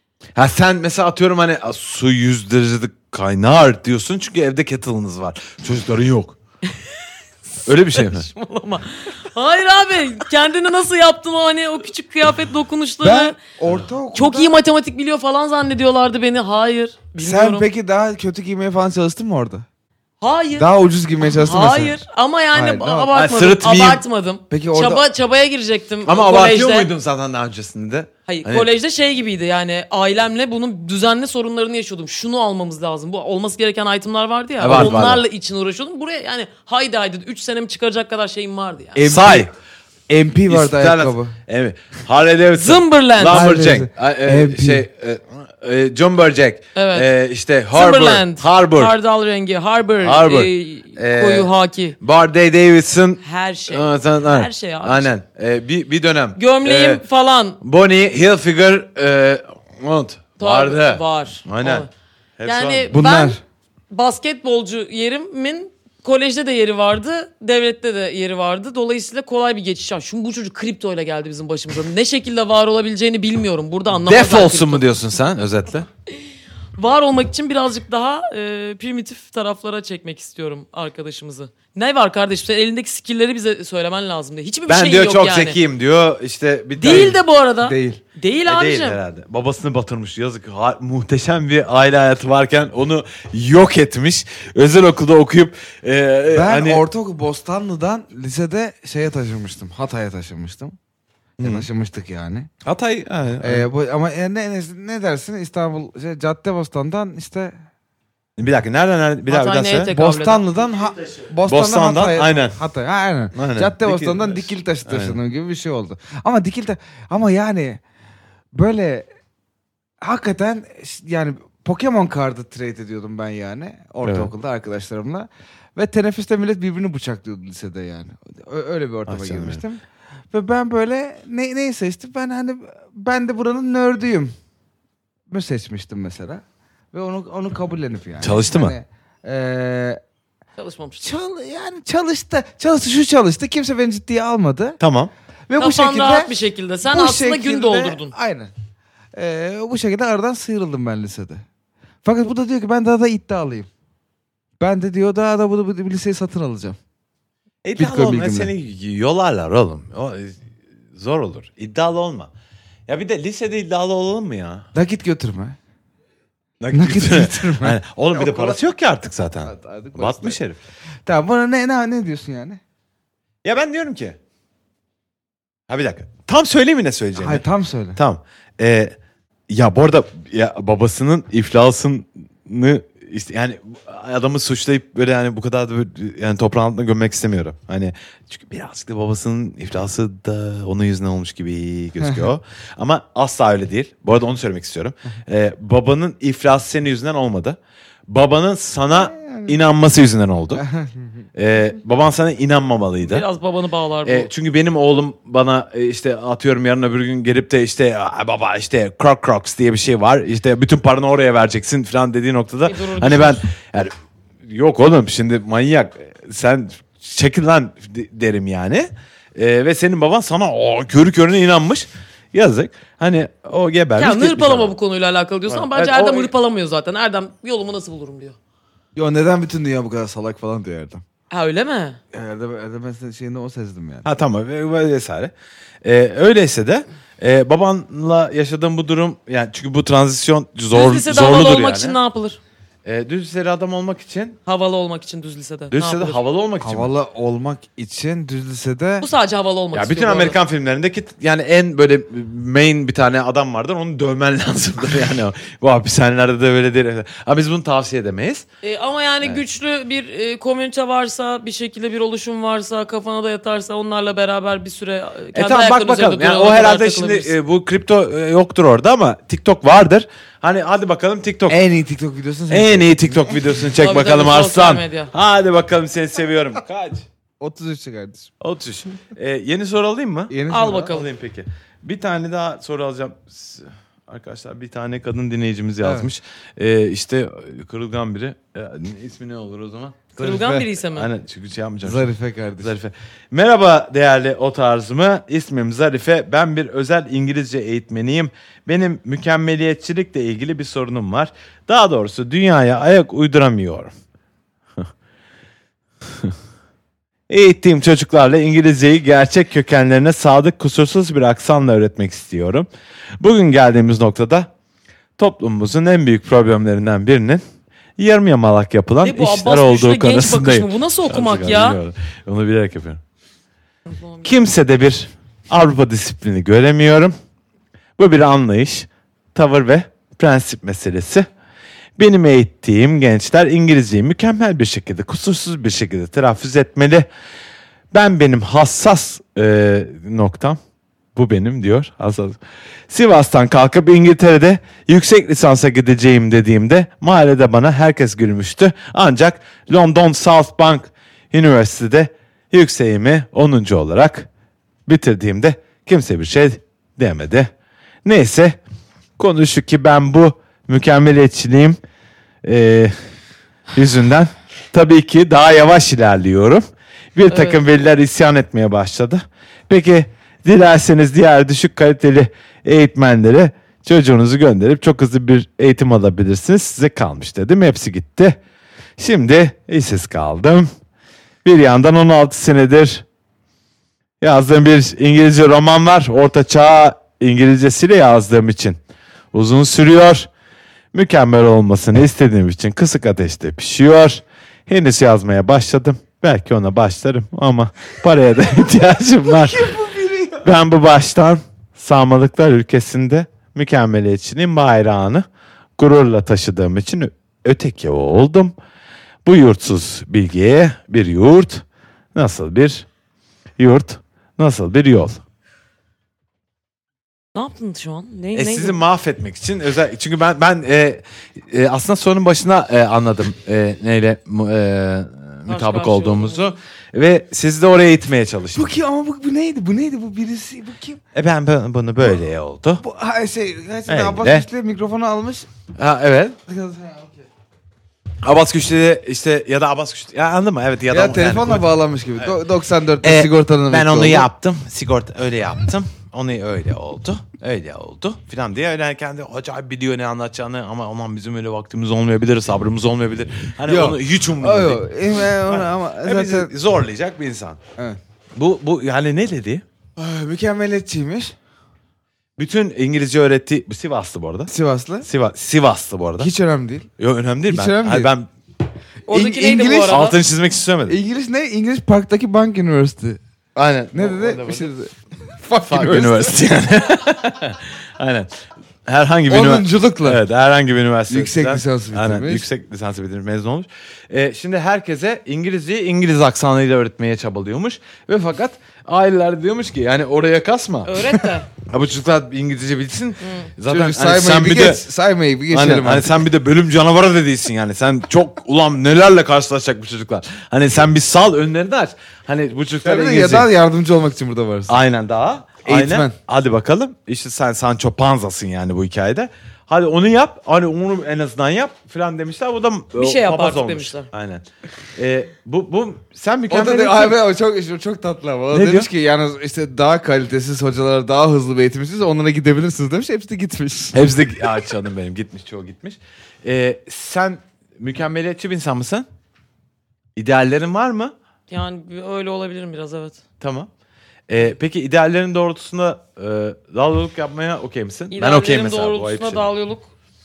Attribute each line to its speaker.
Speaker 1: Ha sen mesela atıyorum hani "Aa, su 100 derecede kaynar diyorsun çünkü evde kettle'ınız var. Çocukların yok. Öyle bir şey mi?
Speaker 2: Ama hayır abi kendini nasıl yaptın o hani o küçük kıyafet dokunuşları.
Speaker 3: Ben ortaokulda...
Speaker 2: Çok iyi matematik biliyor falan zannediyorlardı beni. Hayır. Bilmiyorum.
Speaker 3: Sen peki daha kötü giymeye falan çalıştın mı orada?
Speaker 2: Hayır.
Speaker 3: Daha ucuz giymeye çalıştın mı sen?
Speaker 2: Hayır ama yani
Speaker 3: Hayır, tamam.
Speaker 1: Ay,
Speaker 2: abartmadım.
Speaker 1: sırıtmayayım.
Speaker 2: abartmadım.
Speaker 3: Peki orada-
Speaker 2: Çaba, çabaya girecektim.
Speaker 1: Ama
Speaker 2: kolejde.
Speaker 1: abartıyor muydun zaten daha öncesinde?
Speaker 2: Hayır
Speaker 1: Hani-
Speaker 2: kolejde şey gibiydi yani ailemle bunun düzenli sorunlarını yaşıyordum. Şunu almamız lazım. Bu olması gereken itemlar vardı ya.
Speaker 1: Evet, E, vardı.
Speaker 2: onlarla için uğraşıyordum. Buraya yani haydi haydi 3 senemi çıkaracak kadar şeyim vardı
Speaker 1: E,
Speaker 2: yani.
Speaker 3: MP,
Speaker 1: Say.
Speaker 3: MP vardı
Speaker 1: İsterler-
Speaker 3: ayakkabı.
Speaker 1: Evet. Harley Davidson.
Speaker 2: Zımberland.
Speaker 1: Lumberjack.
Speaker 3: Harley
Speaker 1: Ay, e,
Speaker 3: Davidson.
Speaker 1: şey e, e, Jumberjack.
Speaker 2: Evet.
Speaker 1: E, işte Harbor.
Speaker 2: Timberland,
Speaker 1: Harbor.
Speaker 2: Hardal rengi, Harbor,
Speaker 1: Harbor.
Speaker 2: e,
Speaker 1: Ee,
Speaker 2: koyu haki.
Speaker 1: Barday Davidson.
Speaker 2: Her şey.
Speaker 1: Aa, sen-
Speaker 2: Her şey abi.
Speaker 1: Aynen. E, bir, bir dönem.
Speaker 2: Gömleğim
Speaker 1: E,
Speaker 2: falan.
Speaker 1: Bonnie Hilfiger e, mont vardı.
Speaker 2: Var.
Speaker 1: Aynen.
Speaker 2: Var.
Speaker 1: Hepsi
Speaker 2: Yani
Speaker 1: var.
Speaker 3: Bunlar.
Speaker 2: ben basketbolcu yerimin kolejde de yeri vardı, devlette de yeri vardı. Dolayısıyla kolay bir geçiş. Ya Şimdi bu çocuk kriptoyla geldi bizim başımıza. Ne şekilde var olabileceğini bilmiyorum. Burada anlamazlar.
Speaker 1: Def olsun
Speaker 2: kripto.
Speaker 1: mu diyorsun sen özetle?
Speaker 2: var olmak için birazcık daha e, primitif taraflara çekmek istiyorum arkadaşımızı. Ne var kardeşim? Sen elindeki skill'leri bize söylemen lazım diye. Hiçbir
Speaker 1: Ben
Speaker 2: şey
Speaker 1: diyor
Speaker 2: yok
Speaker 1: çok
Speaker 2: yani.
Speaker 1: zekiyim diyor. İşte bir
Speaker 2: Değil de bu arada. Değil,
Speaker 3: Değil.
Speaker 1: E, değil
Speaker 2: abicim.
Speaker 1: herhalde. Babasını batırmış yazık. Ha- muhteşem bir aile hayatı varken onu yok etmiş. Özel okulda okuyup e, e,
Speaker 3: Ben
Speaker 1: hani
Speaker 3: ortaokul Bostanlı'dan lisede şeye taşınmıştım. Hatay'a taşınmıştım. Ya Taşınmıştık yani.
Speaker 1: Hatay ha,
Speaker 3: Ee, bu, ama e, ne, ne, ne dersin İstanbul şey, Caddebostan'dan işte
Speaker 1: bir dakika nereden nereden bir daha bir
Speaker 2: Hatay
Speaker 1: daha
Speaker 2: neye
Speaker 1: söyle.
Speaker 2: tek- Tekabül
Speaker 3: Bostanlı'dan ha, Bostan'dan,
Speaker 1: Bostan'dan,
Speaker 3: Hatay'a-
Speaker 1: aynen.
Speaker 3: Hatay, ha, aynen.
Speaker 1: Aynen.
Speaker 3: Caddebostan'dan
Speaker 1: Dikili-
Speaker 3: Dikilitaş'a
Speaker 1: Aynen.
Speaker 3: taşındığım gibi bir şey oldu. Ama Dikilitaş ama yani böyle hakikaten ş- yani Pokemon kartı trade ediyordum ben yani ortaokulda arkadaşlarımla. Ve teneffüste millet birbirini bıçaklıyordu lisede yani. Ö- öyle bir ortama
Speaker 1: Ah canım benim.
Speaker 3: girmiştim. Ve ben böyle ne, neyi seçtim? Ben hani ben de buranın nördüyüm. Mü seçmiştim mesela. Ve onu onu kabullenip yani.
Speaker 1: Çalıştı mı?
Speaker 3: Hani, eee,
Speaker 2: Çalışmamıştım.
Speaker 3: Çal, yani çalıştı. Çalıştı şu çalıştı. Kimse beni ciddiye almadı.
Speaker 1: Tamam.
Speaker 3: Ve bu
Speaker 2: Kafan
Speaker 3: şekilde
Speaker 2: rahat bir şekilde. Sen
Speaker 3: bu
Speaker 2: aslında
Speaker 3: şekilde-
Speaker 2: gün doldurdun.
Speaker 3: Aynen. Ee, bu şekilde aradan sıyrıldım ben lisede. Fakat bu da diyor ki ben daha da iddialıyım. Ben de diyor daha da bunu bu, bu liseyi satın alacağım.
Speaker 1: İddialı
Speaker 3: Bitcoin
Speaker 1: olma
Speaker 3: bilgimi.
Speaker 1: seni yolarlar oğlum. O, e, zor olur. İddialı olma. Ya bir de lisede iddialı olalım mı ya?
Speaker 3: Nakit götürme.
Speaker 1: Nakit,
Speaker 3: Nakit getirme.
Speaker 1: Aynen. Oğlum bir de
Speaker 3: Okula-
Speaker 1: parası yok ki artık zaten.
Speaker 3: Evet, artık parası
Speaker 1: Batmış herif.
Speaker 3: Tamam bana ne, ne, ne diyorsun yani?
Speaker 1: Ya ben diyorum ki. Ha bir dakika. Tam söyleyeyim mi ne söyleyeceğimi?
Speaker 3: Hayır tam söyle.
Speaker 1: Tamam. Ee, ya bu arada ya babasının iflasını işte yani adamı suçlayıp böyle yani bu kadar da böyle yani toprağın altına gömmek istemiyorum. Hani çünkü birazcık da babasının iflası da onun yüzünden olmuş gibi gözüküyor. Ama asla öyle değil. Bu arada onu söylemek istiyorum. Ee, babanın iflası senin yüzünden olmadı. Babanın sana inanması yüzünden oldu. Ee, baban sana inanmamalıydı.
Speaker 2: Biraz babanı bağlar bu.
Speaker 1: E, çünkü benim oğlum bana e, işte atıyorum yarın öbür gün gelip de işte "Aa, baba işte Croc Crocs diye bir şey var. İşte bütün paranı oraya vereceksin falan dediği noktada.
Speaker 2: Bir durur
Speaker 1: hani
Speaker 2: düşünür.
Speaker 1: ben yani, yok oğlum şimdi manyak sen çekil lan de- derim yani. E, ve senin baban sana o körü körüne inanmış. Yazık. Hani o gebermiş.
Speaker 2: ya
Speaker 1: gitmiş
Speaker 2: hırpalama
Speaker 1: adam.
Speaker 2: bu konuyla alakalı diyorsun ama
Speaker 1: Evet,
Speaker 2: bence
Speaker 1: o-
Speaker 2: Erdem hırpalamıyor zaten. Erdem yolumu nasıl bulurum diyor.
Speaker 3: Yo neden bütün dünya bu kadar salak falan diyor Erdem.
Speaker 2: Ha öyle mi?
Speaker 3: Erdem, Erdem ben senin şeyini o sezdim yani.
Speaker 1: Ha tamam ve- ve- vesaire. Ee, öyleyse de e, babanla yaşadığım bu durum yani çünkü bu tranzisyon zor,
Speaker 2: düz lisede havalı
Speaker 1: zorludur
Speaker 2: olmak
Speaker 1: yani.
Speaker 2: için ne yapılır?
Speaker 1: Ee, düz liseli adam olmak için,
Speaker 2: Havalı olmak için düz
Speaker 1: düz
Speaker 2: lisede. ne
Speaker 1: lisede
Speaker 2: yapılır?
Speaker 1: havalı olmak için. mi?
Speaker 3: Havalı olmak için düz lisede...
Speaker 2: Bu sadece havalı olmak
Speaker 1: Ya
Speaker 2: istiyor
Speaker 1: bütün
Speaker 2: bu arada.
Speaker 1: Amerikan filmlerindeki t- yani en böyle main bir tane adam vardır onu dövmen lazımdır yani. o. Bu hapishanelerde de böyle değil. Ama biz bunu tavsiye edemeyiz.
Speaker 2: E, ama yani güçlü bir e, komünite varsa, bir şekilde bir oluşum varsa, kafana da yatarsa onlarla beraber bir süre e, kendi
Speaker 1: E tamam
Speaker 2: ayaklarının
Speaker 1: bak
Speaker 2: üzerinde
Speaker 1: bakalım. Yani
Speaker 2: durana
Speaker 1: o
Speaker 2: kadar
Speaker 1: herhalde şimdi
Speaker 2: takılabilirsin.
Speaker 1: e, bu kripto e, yoktur orada ama TikTok vardır. Hani hadi bakalım TikTok.
Speaker 3: En iyi TikTok videosunu sen
Speaker 1: En iyi TikTok videosunu çek
Speaker 2: Tabii
Speaker 1: bakalım
Speaker 2: tabii, sosyal
Speaker 1: Arslan.
Speaker 2: medya.
Speaker 1: Hadi bakalım seni seviyorum. Kaç?
Speaker 3: 33 kardeşim.
Speaker 1: 33. Ee, yeni soru alayım mı?
Speaker 3: Yeni
Speaker 2: Al
Speaker 3: soru.
Speaker 2: bakalım.
Speaker 1: Alayım peki. Bir tane daha soru alacağım. S- Arkadaşlar bir tane kadın dinleyicimiz yazmış. Ee, işte kırılgan biri. Ee, ne- ismi ne olur o zaman?
Speaker 2: Kırılgan
Speaker 1: Zarife.
Speaker 2: biri ise mi?
Speaker 1: Aynen çünkü şey yapmayacağım.
Speaker 3: Zarife kardeşim.
Speaker 1: Zarife. Merhaba değerli o tarzımı. İsmim Zarife. Ben bir özel İngilizce eğitmeniyim. Benim mükemmeliyetçilikle ilgili bir sorunum var. Daha doğrusu dünyaya ayak uyduramıyorum. Eğittiğim çocuklarla İngilizceyi gerçek kökenlerine sadık kusursuz bir aksanla öğretmek istiyorum. Bugün geldiğimiz noktada toplumumuzun en büyük problemlerinden birinin yarım yamalak yapılan
Speaker 2: Ne E, bu
Speaker 1: işler
Speaker 2: Abbas Güçlü
Speaker 1: olduğu
Speaker 2: genç bakış mı?
Speaker 1: konusundayım.
Speaker 2: Bu nasıl okumak
Speaker 1: Azıcık
Speaker 2: ya?
Speaker 1: anlıyorum. Onu bilerek yapıyorum. Kimse de bir Avrupa disiplini göremiyorum. Bu bir anlayış, tavır ve prensip meselesi. Benim eğittiğim gençler İngilizceyi mükemmel bir şekilde, kusursuz bir şekilde telaffuz etmeli. Ben benim hassas e, noktam bu benim diyor. Hassas. Sivas'tan kalkıp İngiltere'de yüksek lisansa gideceğim dediğimde mahallede bana herkes gülmüştü. Ancak London South Bank Üniversitede yükseğimi 10. olarak bitirdiğimde kimse bir şey demedi. Neyse konu şu ki ben bu mükemmeliyetçiliğim e, yüzünden tabii ki daha yavaş ilerliyorum. Bir takım veliler isyan etmeye başladı. Peki dilerseniz diğer düşük kaliteli eğitmenlere Çocuğunuzu gönderip çok hızlı bir eğitim alabilirsiniz. Size kalmış dedim. Hepsi gitti. Şimdi işsiz kaldım. Bir yandan 16 senedir yazdığım bir İngilizce roman var. Orta çağ İngilizcesiyle yazdığım için. Uzun sürüyor. Mükemmel olmasını istediğim için kısık ateşte pişiyor. Henüz yazmaya başladım. Belki ona başlarım ama paraya da ihtiyacım var. Ben bu baştan Sağmalıklar ülkesinde mükemmeliyetçinin bayrağını gururla taşıdığım için ö- öteki oldum. Bu yurtsuz bilgiye bir yurt nasıl bir yurt nasıl bir yol?
Speaker 2: Ne yaptın şu an? Ne,
Speaker 1: E
Speaker 2: neydi?
Speaker 1: sizi mahvetmek için özel çünkü ben ben e, e, aslında sorunun başına e, anladım e, neyle mu- e, mutabık
Speaker 2: karşıya
Speaker 1: olduğumuzu ve sizi de oraya itmeye
Speaker 3: Bu
Speaker 1: çalıştım.
Speaker 3: ki ama bu, bu neydi? Bu neydi? Bu birisi bu kim?
Speaker 1: E ben ben- bunu böyle oldu.
Speaker 3: Bu ha, şey gerçekten
Speaker 1: Öyle.
Speaker 3: Abbas Güçlü mikrofonu almış.
Speaker 1: Ha evet.
Speaker 3: Ha, okey.
Speaker 1: Abbas Güçlü işte ya da Abbas Güçlü ya anladın mı? Evet ya,
Speaker 3: Ya,
Speaker 1: da
Speaker 3: telefonla
Speaker 1: yani-
Speaker 3: bağlanmış gibi. Do- 94
Speaker 1: E,
Speaker 3: sigortanın
Speaker 1: Ben
Speaker 3: mutlu
Speaker 1: onu
Speaker 3: oldu.
Speaker 1: yaptım. Sigorta öyle yaptım. Onu öyle oldu. Öyle oldu filan diye öyle hani kendi acayip biliyor ne anlatacağını ama aman bizim öyle vaktimiz olmayabilir, sabrımız olmayabilir. Hani
Speaker 3: Yok.
Speaker 1: onu hiç umurumda
Speaker 3: Ay,
Speaker 1: değil.
Speaker 3: Yok. E, ben onu ama
Speaker 1: E, bizi
Speaker 3: zaten
Speaker 1: zorlayacak bir insan.
Speaker 3: Evet.
Speaker 1: Bu bu yani ne dedi?
Speaker 3: Ay, mükemmeliyetçiymiş.
Speaker 1: Bütün İngilizce öğrettiği bu Sivaslı bu arada.
Speaker 3: Sivaslı.
Speaker 1: Sivas Sivaslı bu arada.
Speaker 3: Hiç önemli değil.
Speaker 1: Yo önemli değil
Speaker 3: hiç
Speaker 1: ben.
Speaker 3: önemli
Speaker 1: hayır,
Speaker 3: değil.
Speaker 1: ben
Speaker 2: Oradaki
Speaker 3: İng-
Speaker 2: neydi
Speaker 3: İngiliz-
Speaker 2: bu arada?
Speaker 1: altını çizmek istemedim.
Speaker 3: İngiliz ne? İngiliz Park'taki Bank University.
Speaker 1: Aynen.
Speaker 3: Ne dedi? Bir şey dedi. Fuck
Speaker 1: Fuck üniversite yani. Aynen. Herhangi bir ünivers-
Speaker 3: Onunculukla.
Speaker 1: Evet herhangi bir üniversite.
Speaker 3: Yüksek lisansı bitirmiş.
Speaker 1: Aynen yüksek lisansı bitirmiş mezun olmuş. Ee, şimdi herkese İngilizceyi İngiliz aksanıyla öğretmeye çabalıyormuş. Ve fakat aileler diyormuş ki yani oraya kasma.
Speaker 2: Öğret de.
Speaker 1: Ha, bu çocuklar bir İngilizce bilsin. Zaten
Speaker 3: Çocuk
Speaker 1: hani
Speaker 3: saymayı
Speaker 1: sen
Speaker 3: bir
Speaker 1: bir
Speaker 3: geç.
Speaker 1: de
Speaker 3: Saymayı bir geçelim.
Speaker 1: Aynen, hani
Speaker 3: artık.
Speaker 1: sen bir de bölüm canavarı da değilsin yani. Sen çok ulan nelerle karşılaşacak bu çocuklar. Hani sen bir sal önlerini aç. Hani bu çocuklar
Speaker 3: Tabii de ya
Speaker 1: İngilizce.
Speaker 3: da yardımcı olmak için burada varsın.
Speaker 1: Aynen daha.
Speaker 3: Eğitmen.
Speaker 1: Aynen. Hadi bakalım. İşte sen Sancho Panza'sın yani bu hikayede. Hadi onu yap. Hani onu en azından yap falan demişler. Bu da bir
Speaker 2: şey yap artık demişler.
Speaker 1: Aynen. Ee, bu, bu sen
Speaker 3: O
Speaker 1: mükemmel.
Speaker 3: da de,
Speaker 1: eğitim-
Speaker 3: abi o çok çok tatlı ama. O
Speaker 1: Ne
Speaker 3: demiş
Speaker 1: diyor?
Speaker 3: ki yalnız işte daha kalitesiz hocalara daha hızlı bir eğitim istiyorsanız onlara gidebilirsiniz demiş. Hepsi de gitmiş.
Speaker 1: Hepsi de ya canım benim gitmiş çoğu gitmiş. Ee, sen mükemmeliyetçi bir insan mısın? İdeallerin var mı?
Speaker 2: Yani bir- öyle olabilirim biraz evet.
Speaker 1: Tamam. Ee, peki ideallerin doğrultusunda e, dallılık yapmaya okey misin? ben
Speaker 2: İdeallerim
Speaker 1: okeyim mesela. bu ayıp
Speaker 2: doğrultusuna
Speaker 1: şey.
Speaker 2: dağılıyorluk